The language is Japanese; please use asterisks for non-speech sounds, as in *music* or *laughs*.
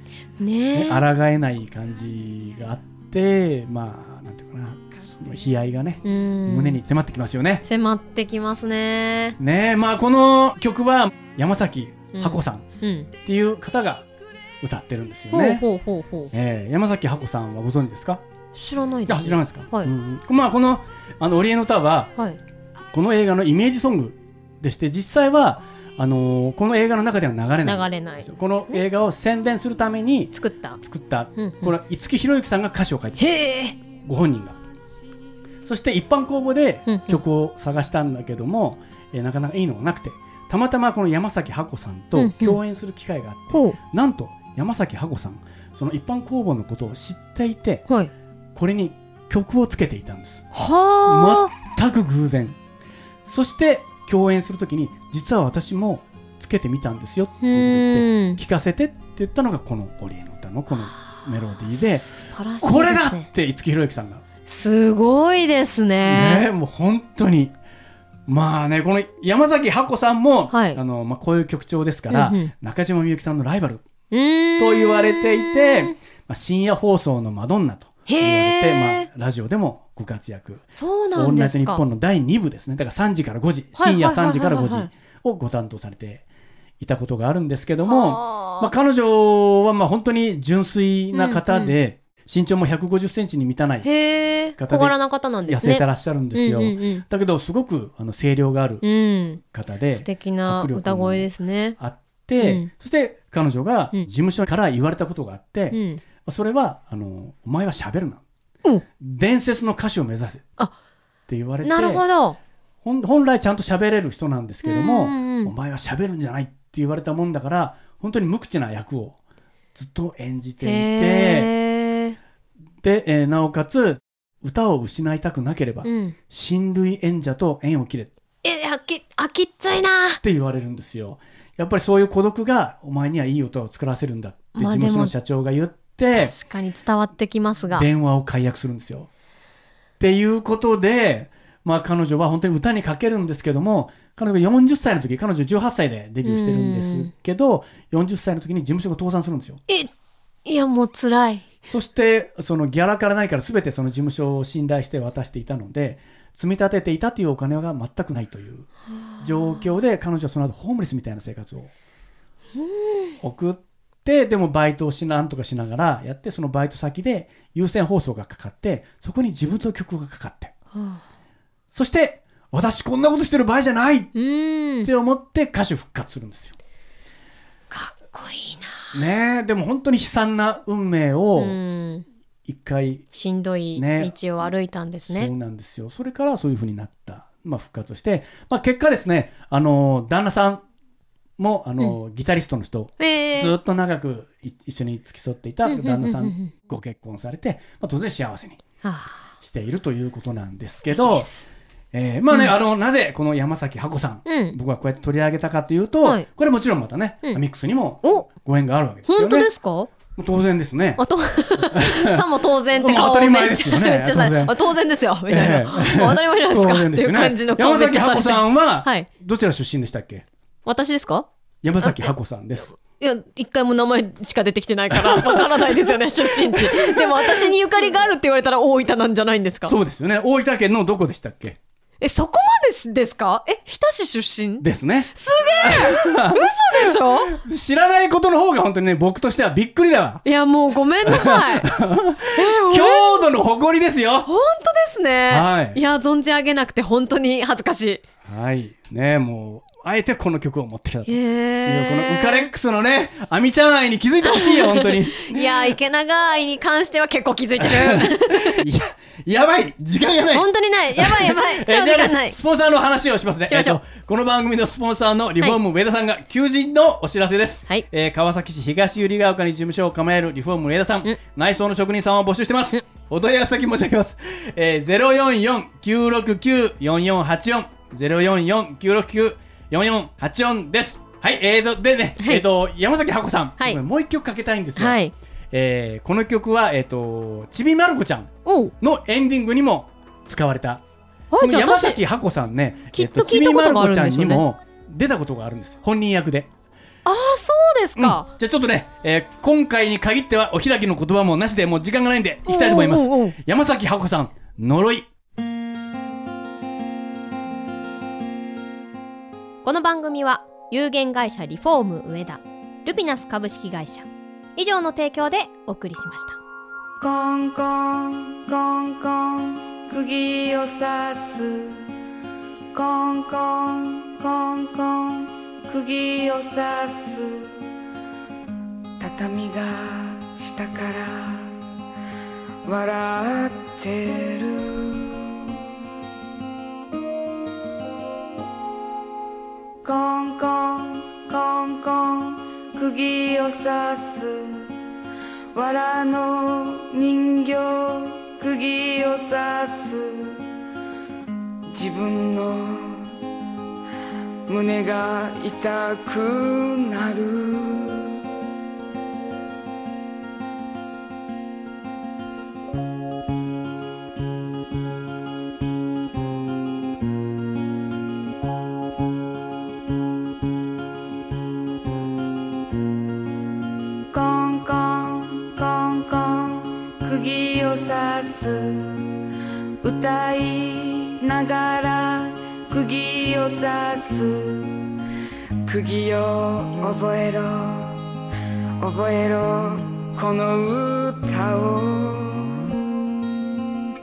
ねねえ抗えない感じがあってまあなんていうかなその悲哀がね、うん胸に迫ってきますよね。迫ってきますねねえまあこの曲は山崎箱さんっうんていう方が歌ってるんですよほうね。ほうほうほええ山崎箱さんはご存知ですかう知らないであすいらないですか、はいうんうんまあこの「あのオリエの歌」ははいこの映画のイメージソングでして実際はあのーこの映画の中では流れない流れないこの映画を宣伝するために作った作った、うんうんこれは五木ひろゆきさんが歌詞を書いてへえご本人がそして一般公募でうんうん曲を探したんだけども、えーなかなかいいのがなくてたまたまこの山崎箱さんうんとうん共演する機会があって、ほなんと山崎箱さんその一般公募のことを知っていてうはいこれに曲をつけていたんですはあ全く偶然そして共演するときに実は私もつけてみたんですよってう言ってん聞かせてって言ったのがこの「オリエの歌」のこのメロディーで素晴らしいですねこれだって五木ひろゆきさんが、すごいですねねもう本当にまあねこの山崎ハコさんも、はいあのまあ、こういう曲調ですから、うんうん中島みゆきさんのライバルとうーん言われていて、まあ、深夜放送のマドンナと言わへれえて、まあ、ラジオでもご活躍そオうーなルんナイでトすニかッポンの第2部ですね。だから3時から5時、はい深夜はいはいは3い時から5はい時をご担当されていたことがあるんですけども、はあまあ、彼女はまあ本当に純粋な方で、身長も150センチに満たないへえ方で小柄な方なんで痩すせねてらっしゃるんですようん。うんだけど、すごくあの声量があるうんうん方素で敵な迫力も歌声ですねあっうてん、そして彼女がうん事務所から言われたことがあっうて、んそれは、あの、お前は喋るなうん。伝説の歌手を目指せ。っあて言われて、なるほど本本来ちゃんと喋れる人なんですけども、うんうんうんお前は喋るんじゃないって言われたもんだから本当に無口な役をずっと演じていてへえで、えーなおかつ歌を失いたくなければ、うん親類演者と縁を切れっえあきあきっついなて言われるんですよやっぱりそういう孤独がお前にはいい歌を作らせるんだって事まあ務所でのも社長が言って確かに伝わってきますが電話を解約するんですよ。っていうことで、まあ、彼女は本当に歌にかけるんですけども彼女が40歳の時彼女18歳でデビューしてるんですけど40歳の時に事務所が倒産するんですよ。えいやもう辛いそしてそのギャラからないから全てその事務所を信頼して渡していたので積み立てていたというお金が全くないという状況で彼女はその後ホームレスみたいな生活を送ってでもバイトをしなんとかしながらやってそのバイト先で有線放送がかかってそこに自分の曲がかかってはあそして私こんなことしてる場合じゃないっうんて思って歌手復活するんですよ。かっこいいなねえでも本当に悲惨な運命をうん一回しんどいね道を歩いたんですねそうなんですよ。それからそういうふうになった、まあ、復活して、まあ、結果ですね、あの旦那さんもあの、ギタリストの人、ええずっと長くい一緒に付き添っていたうんうんうんうん旦那さん、ご結婚されて、まあ、当然幸せにはあしているということなんです素敵けどで、すえーまあね、うんあのなぜこの山崎箱さん、うん僕がこうやって取り上げたかというと、はいこれもちろんまたね、うんミックスにもおご縁があるわけですよね。本当ですかもう当然ですね。あと *laughs* さも当然ってまあ顔当たり前めっですちゃよねめっちゃさ当然あ当然ですよみたいな、ええあ当たり前じゃないですか当然っていう感じの顔山めっち崎ゃされ箱てさんは、はいどちら出身でしたっけ私ですか山崎箱さんです。いや一回も名前しか出てきてないからわからないですよね出 *laughs* 身地でも私にゆかりがあるって言われたら大分なんじゃないんですかそうですよね。大分県のどこでしたっけえそこまでですかえ日田市出身ですね。すげえ嘘でしょ知らないことの方が本当にね、僕としてはびっくりだわ。いやもうごめんなさ *laughs* いえお郷土の誇りですよ。本当ですね、はいや存じ上げなくて本当に恥ずかしはい。ねもう、あえてこの曲を持ってきたいと。へいやこのえウカレックスのね、アミちゃん愛に気づいてほしいよ、本 *laughs* 当に。いや池永愛に関しては結構気 *laughs* づいてるいや、やばい時間がない本当にないやばいやばい *laughs* え超時じゃあ間ねないスポンサーの話をしますねしましょうえっとこの番組のスポンサーのリフォーム上田さんが求人のお知らせです、はいえー川崎市東百合ヶ丘に事務所を構えるリフォーム上田さんうん内装の職人さんを募集してますうんお問い合わせ先申し上げます、えー、044-969-4484 044-969-4484ですはいえーとでね、はいえーと山崎箱さん、はいもう一曲かけたいんですよ、はいえーこの曲はえっ、とちびまる子ちゃんおうのエンディングにも使われたあれじゃあ山私崎ハコさんね、きっと聞いたことがあるんでしょえうねっとちびまる子ちゃんにも出たことがあるんですよ。本人役で。ああそうですうんじかゃ、あちょっとね、えー今回に限ってはお開きの言葉もなしで、もう時間がないんで、いきたいと思いますおうおうおう。山崎ハコさん、呪い。この番組は有限会社リフォーム上田ルピナス株式会社以上の提供でお送りしましたコンコンコンコン釘を刺すコンコンコンコン釘を刺す畳が下から笑ってるコンコンコンコン釘を刺す藁の人形釘を刺す自分の胸が痛くなるコンコンコンコン釘を刺す歌いながら釘を刺す釘を覚えろ覚えろこの歌を